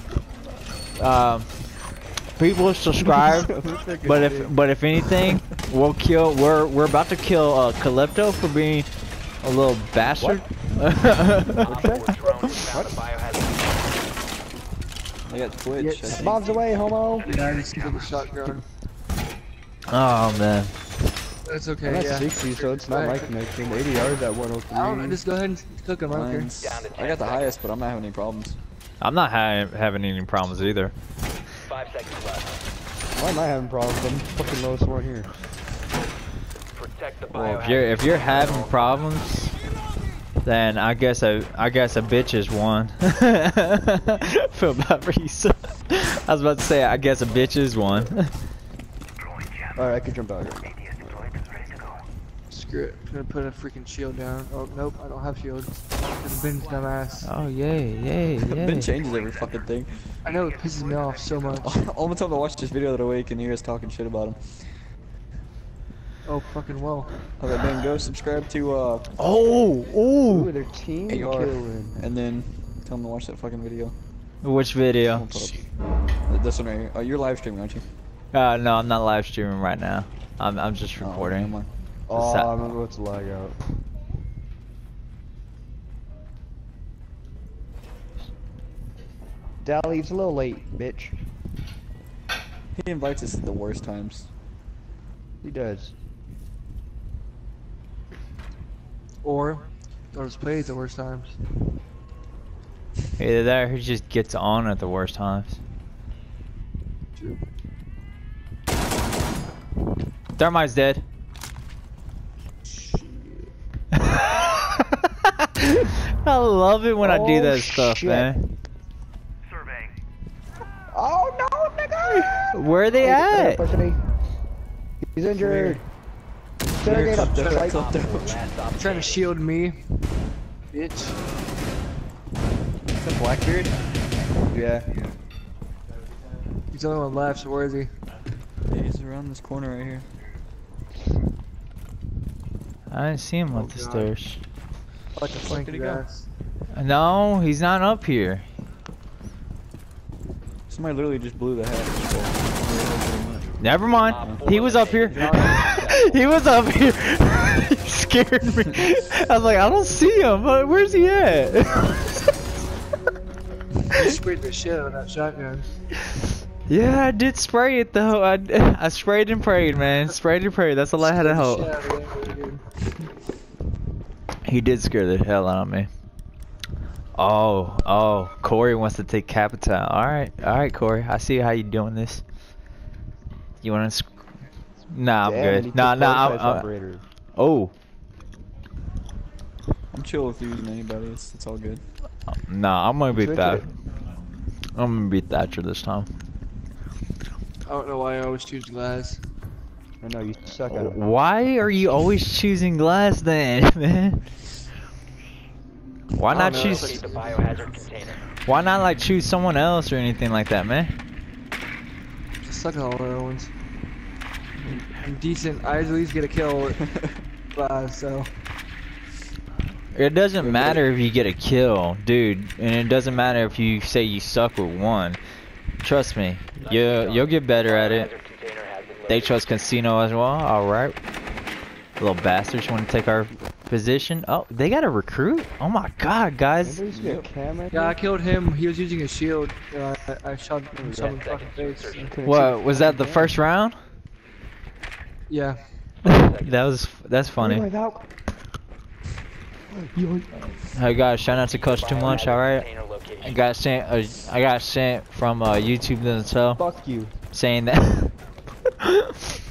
Um, people subscribe, but if but if anything, we'll kill. We're we're about to kill uh, Calypto for being a little bastard. I got Twitch. I think. Bombs away, homo. Yeah, I just took a shotgun. oh man, That's okay, I'm at yeah. 60, so it's not my connection. 80 yards at 103. I don't just go ahead and cook them, I don't care. I got the highest, but I'm not having any problems. I'm not ha having any problems either. Five seconds left. Why am I having problems? I'm fucking lowest one here. Protect the Well, if you're if you're having problems, then I guess a I guess a bitch is one. Feel bad for you. son. I was about to say I guess a bitch is one. Alright, I can jump out here. Screw it. I'm gonna put a freaking shield down. Oh, nope, I don't have shield. It's Ben's dumbass. oh yay yay Ben yay! changes every fucking thing. I know it pisses me off so much. All the time I watch this video that I wake and hear us talking shit about him. Oh, fucking well. Okay, Ben, go subscribe to, uh, Oh Ooh, ooh! their team AR. killing. and then tell him to watch that fucking video. Which video? I'll put This one right here. Oh, you're live streaming, aren't you? Uh, no, I'm not live streaming right now. I'm I'm just Oh, never recording. mind. Oh, Sa- I'm about to lag out. Dally, it's a little late, bitch. He invites us at the worst times. He does. Or, or just play at the worst times. Either that or he just gets on at the worst times. Thermite's dead. I love it when I do Oh, that stuff, shit. man. Oh no, nigga! Where are they Hey, at? pushing me. He's injured. Interrogate him. Shut Like, up, You're trying to shield me. Bitch. Is that Blackbeard? yeah. He's the only one left, so where is he? Yeah, he's around this corner right here. I didn't see him up the oh, God. stairs. Like a flank did he go? ass. No, he's not up here. Somebody literally just blew the hatch. Never mind. He was up here. he was up here. he scared me. I was like, I don't see him. Where's he at? You sprayed the shit out of that shotgun. yeah, I did spray it though. I, I sprayed and prayed, man. Sprayed and prayed. That's all I had to Scared the hope. He did scare the hell out of me. Oh, oh, Corey wants to take Capitão. All right, all right, Corey. I see how you're doing this. You want to? Nah, I'm Damn, good. Nah, took nah. I'm, sides uh, operator. oh, I'm chill with using anybody. It's, it's all good. nah. I'm gonna beat that. I'm gonna beat Thatcher this time. I don't know why I always choose Glaz. I know you suck at oh, it. Why are you always choosing Glaz then, man? Why not know, choose? Proceed to biohazard container. Why not like choose someone else or anything like that, man? Just suck at all the other ones. I'm decent. I at least get a kill with Glaz, so. It doesn't matter if you get a kill, dude, and it doesn't matter if you say you suck with one. Trust me, you you'll get better at it. Biohazard container has been They located. trust Casino as well. All right, little bastards want to take our position. Oh, they got a recruit. Oh my God, guys! Anybody's got a cam at Yeah, I killed him. He was using a shield. Uh, I, I shot him in the fucking face. What was that? The first round? Yeah. that was that's funny. God. Hey guys, try not to Coach too much. All right. I got sent. Uh, I got sent from uh, YouTube themselves Fuck you. saying that